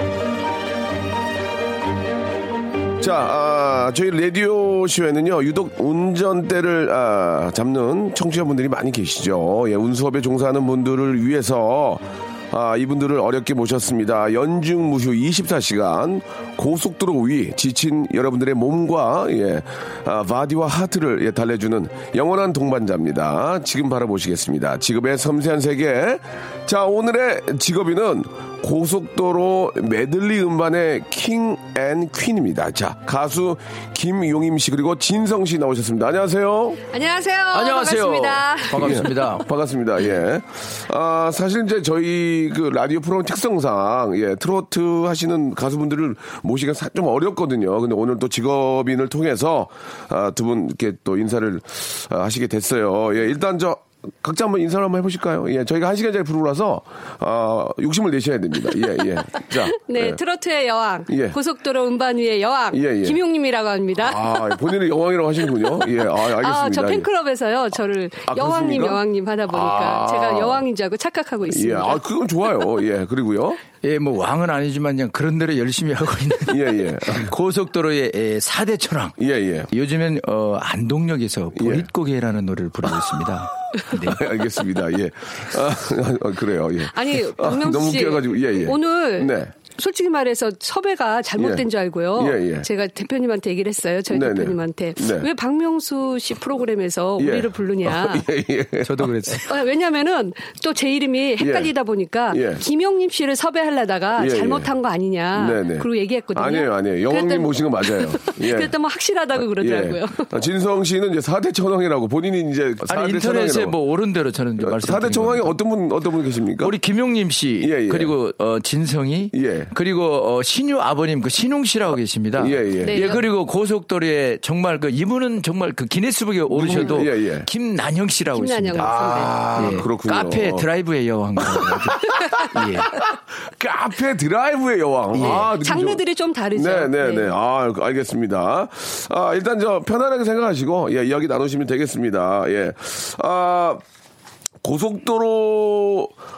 자, 아, 저희 라디오 쇼에는요 유독 운전대를 아, 잡는 청취자분들이 많이 계시죠. 예, 운수업에 종사하는 분들을 위해서 아, 이분들을 어렵게 모셨습니다. 연중 무휴 24시간 고속도로 위 지친 여러분들의 몸과 예, 아, 바디와 하트를 예, 달래주는 영원한 동반자입니다. 지금 바라보시겠습니다. 직업의 섬세한 세계. 자, 오늘의 직업인은 고속도로 메들리 음반의 킹 앤 퀸입니다. 자, 가수 김용임 씨 그리고 진성 씨 나오셨습니다. 안녕하세요. 안녕하세요. 안녕하세요. 반갑습니다. 반갑습니다. 예, 반갑습니다. 예. 아, 사실 이제 저희 그 라디오 프로그램 특성상 예, 트로트 하시는 가수분들을 모시기가 사- 좀 어렵거든요. 근데 오늘 또 직업인을 통해서 아, 두 분 이렇게 또 인사를 아, 하시게 됐어요. 예, 일단 저 각자 한번 인사를 한번 해보실까요? 예, 저희가 한 시간짜리 프로라서 아, 욕심을 내셔야 됩니다. 예, 예. 자, 네, 예. 트로트의 여왕, 예. 고속도로 음반 위의 여왕, 예, 예. 김용님이라고 합니다. 아, 본인을 여왕이라고 하시는군요. 예, 아, 알겠습니다. 저 예. 팬클럽에서요, 저를 아, 여왕님, 그렇습니까? 여왕님 하다 보니까 아. 제가 여왕인 줄 알고 착각하고 예, 있습니다. 아, 그건 좋아요. 예, 그리고요. 예, 뭐 왕은 아니지만 그냥 그런 대로 열심히 하고 있는 예, 예. 고속도로의 예, 사대 천왕. 예, 예. 요즘엔 어, 안동역에서 예. 보릿고개라는 노래를 부르고 있습니다. 네. 알겠습니다. 예. 아, 아, 그래요. 예. 아니, 박명수 너무 씨. 웃겨가지고, 예, 예. 오늘 네. 솔직히 말해서 섭외가 잘못된 예. 줄 알고요. 예, 예. 제가 대표님한테 얘기를 했어요. 저희 네, 네. 대표님한테. 네. 왜 박명수 씨 프로그램에서 예. 우리를 부르냐. 예, 예. 저도 그랬어요. 어, 왜냐면은 또 제 이름이 헷갈리다 보니까 예. 김용림 씨를 섭외하려다가 예, 예. 잘못한 거 아니냐 네네. 그리고 얘기했거든요. 아니에요, 아니에요. 영왕님 그랬더니- 모신 거 맞아요. 예. 그랬더니 뭐 확실하다고 그러더라고요. 예. 아, 진성 씨는 이제 4대 천왕이라고 본인이 이제 4대 아니 인터넷에 천왕이라고. 뭐 오른 대로 저는 이제 말씀드린 4대 천왕이 겁니다. 어떤 분, 어떤 분 계십니까? 우리 김용림 씨 예, 예. 그리고 어, 진성이 예. 그리고 어, 신유 아버님 그 신웅 씨라고 계십니다. 예, 예. 네. 그리고 고속도로에 정말 그 이분은 정말 그 기네스북에 오르셔도 예, 예. 김난영 씨라고 김난영 있습니다. 아, 예. 그렇군요. 어. 카페 드라이브의 여왕. 예. 카페 그 드라이브의 여왕. 아, 느낌 좋- 장르들이 좀 다르죠. 네, 네, 네. 네. 아, 알겠습니다. 아, 일단 저 편안하게 생각하시고 예, 이야기 나누시면 되겠습니다. 예. 아, 고속도로